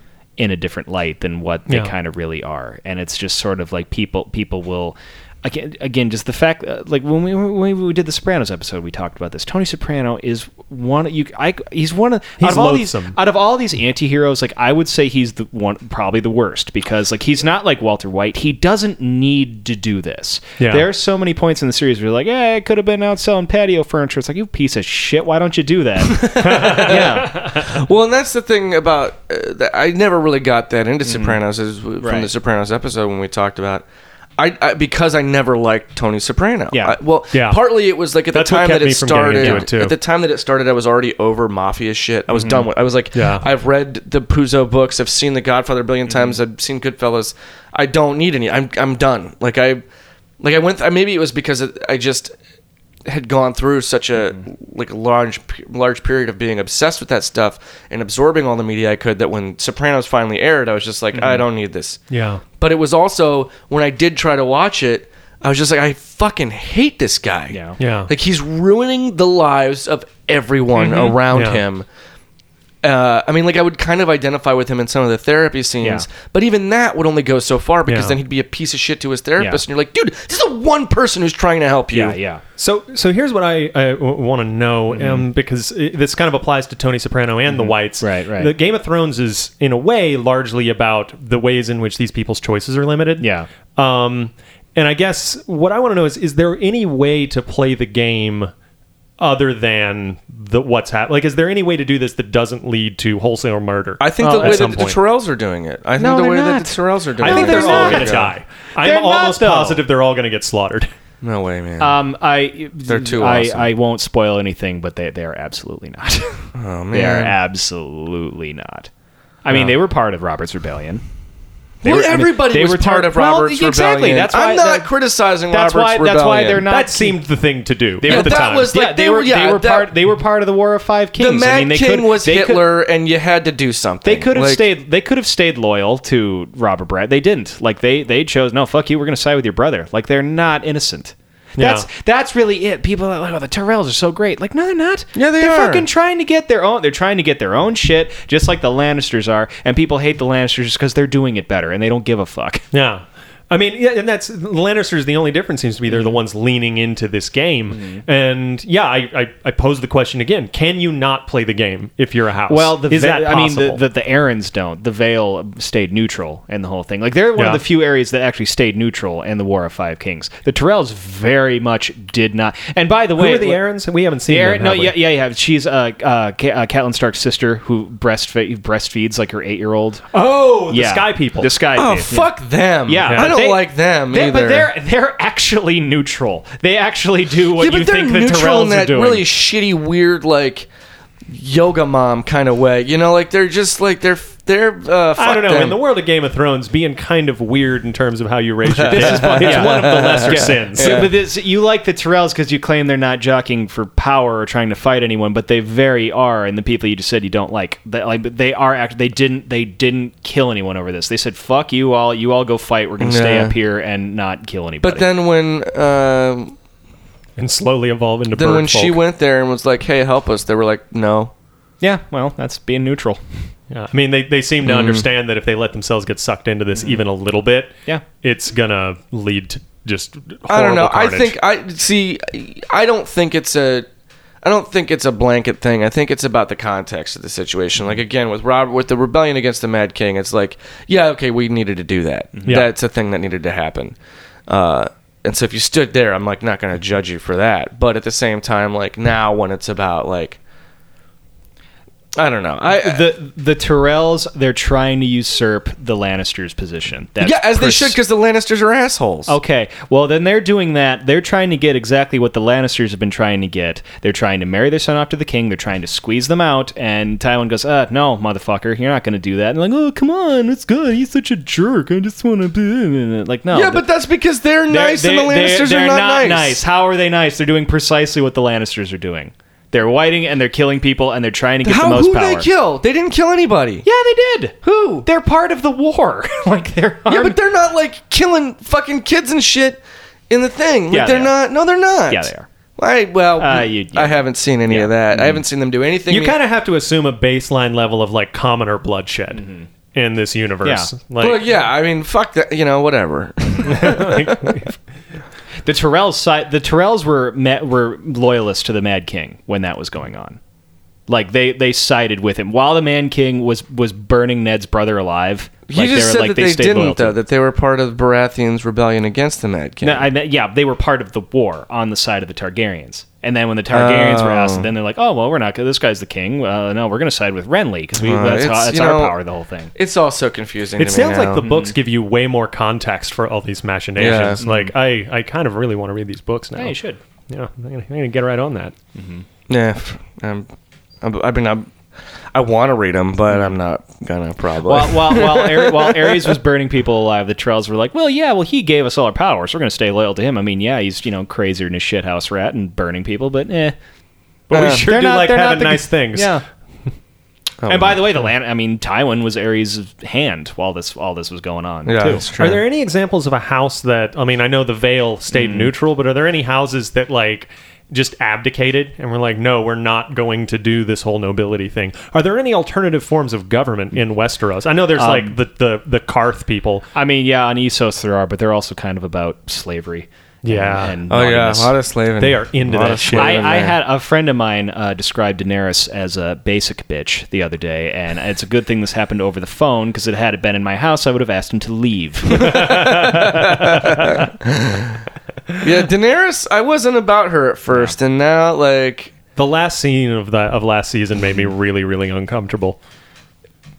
in a different light than what they Yeah. kind of really are and it's just sort of like people people will again again just the fact uh, like when we when we did the sopranos episode we talked about this tony soprano is one you i he's one of out He's of all these loathsome. out of all these anti-heroes like i would say he's the one probably the worst because like he's not like walter white he doesn't need to do this Yeah. there are so many points in the series where you're like yeah i could have been out selling patio furniture it's like you piece of shit why don't you do that yeah Well, and that's the thing about Mm-hmm. uh, that I never really got that into Sopranos is w- from Right. the Sopranos episode when we talked about. I, I because I never liked Tony Soprano. Yeah. I- well, Yeah. partly it was like at That's the what time kept that it me from getting into started. it, too. Mm-hmm. At the time that it started, I was already over mafia shit. I was done with. I was like, Yeah. I've read the Puzo books. I've seen The Godfather a 1000000000 times. I've seen Goodfellas. I don't need any. I'm I'm done. Like I, like I went. Th- maybe it was because it, I just had gone through such a like a large pe- large period of being obsessed with that stuff and absorbing all the media I could that when Sopranos finally aired I was just like I don't need this. Yeah. But it was also when I did try to watch it, I was just like, I fucking hate this guy. Yeah. Yeah. Like he's ruining the lives of everyone Mm-hmm. around Yeah. him. Uh, I mean, like I would kind of identify with him in some of the therapy scenes, Yeah. but even that would only go so far because Yeah. then he'd be a piece of shit to his therapist, Yeah. and you're like, dude, this is the one person who's trying to help you. Yeah, yeah. So, so here's what I, I want to know, Mm-hmm. um, because it, this kind of applies to Tony Soprano and the Whites. Right, right. The Game of Thrones is, in a way, largely about the ways in which these people's choices are limited. Yeah. Um, and I guess what I want to know is, is there any way to play the game other than the what's happening? Like, is there any way to do this that doesn't lead to wholesale murder? I think uh, the at way that some the point? Terrells are doing it. I think No, the they're way not. that the Terrells are doing I it. think they're is they're all the going way to go. die. They're I'm not, almost though. positive they're all going to get slaughtered. No way, man. Um, I they're too I, awesome. I won't spoil anything, but they they are absolutely not. oh they are man. absolutely not. I mean, they were part of Robert's rebellion. They well, were- I mean, everybody they was were tar- part of Well, Robert's exactly, rebellion. that's why- I'm not that- criticizing Robert's that's why- rebellion. that's why they're not- that seemed the thing to do. were at the that time. was- yeah, like, they, they were were- yeah, they were that- part they were part of the War of Five Kings. The Mad I mean, they King could, was they could- Hitler, and you had to do something. They could have Like, stayed. They could have stayed loyal to Robert Brad. They didn't. Like they they chose. No, fuck you. We're gonna side with your brother. Like they're not innocent. That's Yeah. that's really it. People are like, oh, the Tyrells are so great. Like, no, they're not. Yeah, they they're are. fucking trying to get their own. They're trying to get their own shit, just like the Lannisters are. And people hate the Lannisters because they're doing it better, and they don't give a fuck. Yeah. I mean, yeah, and that's the Lannisters. The only difference seems to be Mm-hmm. they're the ones leaning into this game. And yeah, I, I, I pose the question again: Can you not play the game if you're a house? Well, the is Ve- that I mean, possible? the, the the Aarons don't. The Vale stayed neutral and the whole thing. Like they're one Yeah. of the few areas that actually stayed neutral in the War of Five Kings. The Tyrells very much did not. And by the Who way, are the like- Aarons? We haven't seen The Aaron, them, no, have we? yeah, yeah, yeah. She's uh, uh, Ca- uh Catelyn Stark's sister who breastfe- breastfeeds like her eight year old. Oh, the yeah, Sky People. The Sky. Oh People. fuck them! Yeah, I don't They- like them they- either. But they're they're actually neutral. They actually do what yeah, but you they're think the neutral in Tyrells are that doing. really shitty, weird, like yoga mom kind of way. You know, like they're just like they're they're. Uh, fuck I don't know. Them. In the world of Game of Thrones, being kind of weird in terms of how you raise your This kid, is fun- it's yeah. one of the lesser sins. So, but this, you like the Tyrells because you claim they're not jockeying for power or trying to fight anyone, but they very are. And the people you just said you don't like, they, like but they are act. They didn't. They didn't kill anyone over this. They said, "Fuck you all. You all go fight. We're gonna stay Yeah. up here and not kill anybody." but then when uh, And slowly evolve into then bird when she folk. went there and was like, "Hey, help us," they were like, "No." yeah, well, that's being neutral. Yeah. I mean, they, they seem Mm. to understand that if they let themselves get sucked into this even a little bit, Yeah. it's gonna lead to just. Horrible I don't know. Carnage. I think I see. I don't think it's a. I don't think it's a blanket thing. I think it's about the context of the situation. Like again, with Rob, with the rebellion against the Mad King, it's like, yeah, okay, we needed to do that. Yeah. That's a thing that needed to happen. Uh, and so if you stood there, I'm like not going to judge you for that. But at the same time, like now when it's about like, I don't know. I the the Tyrells they're trying to usurp the Lannisters' position. That's yeah, as they pers- should, because the Lannisters are assholes. Okay, well then they're doing that. They're trying to get exactly what the Lannisters have been trying to get. They're trying to marry their son off to the king. They're trying to squeeze them out. And Tywin goes, "Uh, no, motherfucker, you're not going to do that." And like, "Oh, come on, it's good. He's such a jerk. I just want to be like, no." Yeah, but that's because they're, nice and the Lannisters they're are not, nice. How are they nice? They're doing precisely what the Lannisters are doing. They're whiting and they're killing people and they're trying to get How the most who power. they kill? They didn't kill anybody. Yeah, they did. Who? They're part of the war. like they're Yeah, armed- but they're not like killing fucking kids and shit in the thing. Like Yeah, they they're are. not. No, they're not. Yeah, they are. I, well, Uh, you- I haven't seen any Yeah. Mm-hmm. of that. I haven't seen them do anything. you kind of have to assume a baseline level of like commoner bloodshed in this universe. Mm-hmm. Yeah. Like, well, yeah. I mean, fuck that. You know, whatever. the Tyrells side. The Tyrells were met, were loyalists to the Mad King when that was going on. Like they they sided with him while the Man King was was burning Ned's brother alive. you just were- said that they, stayed loyal didn't, to though. him. That they were part of Baratheon's rebellion against the Mad King. No, I meant, yeah, they were part of the war on the side of the Targaryens. And then when the Targaryens were ousted, Oh. then they're like, "Oh well, we're not. This guy's the king. Uh, no, we're going to side with Renly because Uh, that's, it's, how, that's you our know- power. The whole thing. It's all so confusing. It to sounds me like now. the Mm-hmm. books give you way more context for all these machinations. Yeah. Like I, I kind of really want to read these books now. Mm-hmm. Yeah, you should. Yeah, I'm gonna, I'm gonna get right on that. Yeah, f- I'm, I'm, I mean, I'm, I want to read them, but I'm not gonna probably. While while while, Ar- while Ares was burning people alive, the Trells were like, "Well, yeah, well, he gave us all our powers. We're going to stay loyal to him. I mean, yeah, he's you know crazier than a shithouse rat and burning people, but eh." But we Uh, sure They're do not- like they're not having the- nice things. Yeah. Oh, and by well. the way, the land. I mean, Tywin was Ares' hand while this all this was going on. yeah, too. that's true. Are there any examples of a house that I mean, I know the Vale stayed Mm-hmm. neutral, but are there any houses that like just abdicated and were like, no, we're not going to do this whole nobility thing? Are there any alternative forms of government in Westeros? I know there's Um, like the, the the Karth people. I mean, yeah, on Essos there are, but they're also kind of about slavery. Yeah. And, and oh yeah, a naughtiness. lot of slaving. They are into A lot that of shit. slaving I, I there. had a friend of mine uh, describe Daenerys as a basic bitch the other day, and it's a good thing this happened over the phone because it had it been in my house, I would have asked him to leave. yeah, Daenerys. I wasn't about her at first, and now like The last scene of the of last season made me really, really uncomfortable.